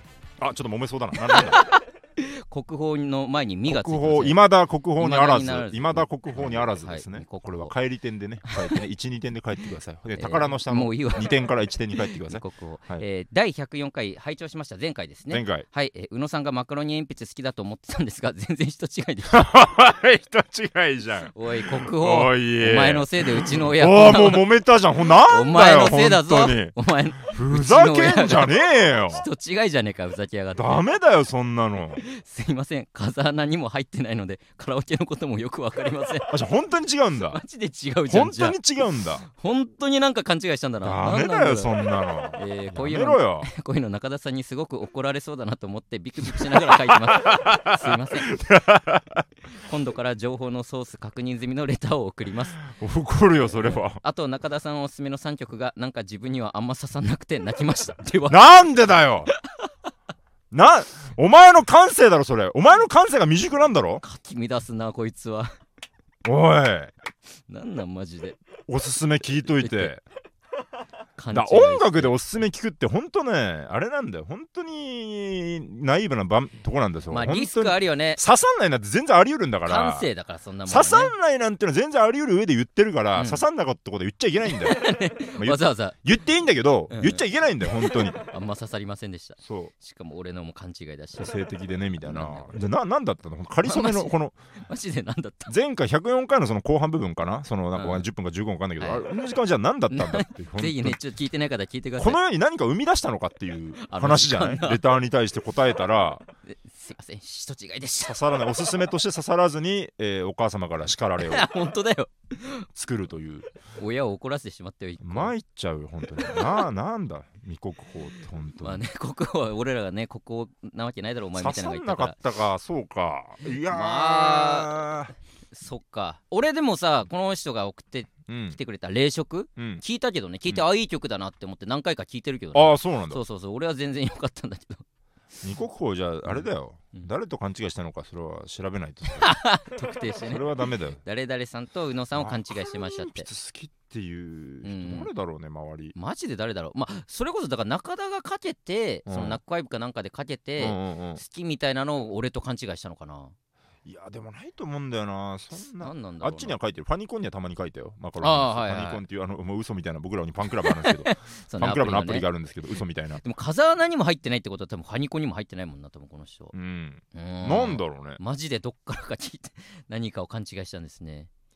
あちょっと揉めそうだな。なんだ国宝の前に未がついて国ますね宝、いまだ国宝にあらず未だになら、ずいまだ国宝にあらずですはい国ね。こ宝れは帰り点でね、帰 ってね、1、2点で帰ってください。でえー宝の下のもういいわ2点から1点に帰ってくださ未い。国宝はいえー第104回拝聴しました前回ですね前回。 はい、えー宇野さんがマカロニ鉛筆好きだと思ってたんですが 全然人違いでした人違いじゃん。おい国宝おおいえ。前のせいでうちの親おこおんなもう揉めたじゃん。ほんなんだよ お前のせいだぞ本当にお前ふざけんじゃねえよ。人違いじゃねえかふざけやがってダメだよ、そんなの。すいません風穴にも入ってないのでカラオケのこともよくわかりません あ、じゃあ本当に違うんマだ。ジで違うじゃん本じゃあ当に違うんだ。本当になんか勘違いしたんだなダなメんだなよ、んそんなの。えーやこうめいうろのよ。こういうの中田さんにすごく怒られそうだなと思ってビクビクしながら書いて ますすいません今度から情報のソース確認済みのレターを送ります怒るよ、それは。あと中田さんおすすめの3曲がなんか自分にはあんま刺さなくて泣きましたでは なんでだよなお前の感性だろそれお前の感性が未熟なんだろかき乱すなこいつはおいなんなんマジでおすすめ聞いといて勘違だい音楽でおすすめ聞くってほんとねあれなんだよほんとにナイーブな場とこなんですよ、まあほんとにリスクあるよね刺さんないなんて全然あり得るんだから感性だからそんなもん、ね、刺さんないなんてのは全然あり得る上で言ってるから、うん刺さんなかったこと言っちゃいけない んだよ、まあ言わっざわざ言っていいんだけど、うん言っちゃいけないんだよ 本当にあんま刺さりませんでしたそしかも俺のも勘違いだしう性的でねみたいなんだなこれじゃあななんだったのかりそまめあのまあこのマジで何だった前回104回のその後半部分かなそのなんかうん10分か15分かわかんないけど、はいあれあの時間はじゃあ何だったんだっていう本 ぜ当にひねちょっと聞いてない方聞いてくださこいの世に何か生み出したのかっていうあの話じゃない時間レターに対して答えたらえすいません人違いでした刺さらないおすすめとして刺さらずに、えーお母様から叱 られを本当だよ作るという親を怒らせてしまったよ一個参っちゃうよ本当になあなんだ未国法って本当に、まあね国王は俺らがね国王なわけないだろお前み刺たいなのさがん言なったかからったかそうかいやー、まそっか俺でもさこの人が送ってうんきてくれた冷食うん聞いたけどね聞いて、うんあいい曲だなって思って何回か聞いてるけどねああそうなんだそうそうそう俺は全然良かったんだけど 未国法じゃああれだよ、うん誰と勘違いしたのかそれは調べない と特定してそねれはダメだよ誰々さんと宇野さんを勘違いしてましたって鉛筆好きっていううんうん人誰だろうね周り、マジで誰だろうまあそれこそだから中田がかけて、うんそのナックワイブかなんかでかけて、うんうんうん好きみたいなのを俺と勘違いしたのかないやでもないと思うんだよなそんな何なんだあろうっなちには書いてるファニコンにはたまに書いたよマカロニあーフはいはいァニコンっていうあのもう嘘みたいな僕らにファンクラブあるんですけど そファンクラブのアプねリがあるんですけど嘘みたいなでも風穴にも入ってないってことは多分ハニコにも入ってないもんな多分この人うんななんだろうね マジでどっからか聞いて何かを勘違いしたんですね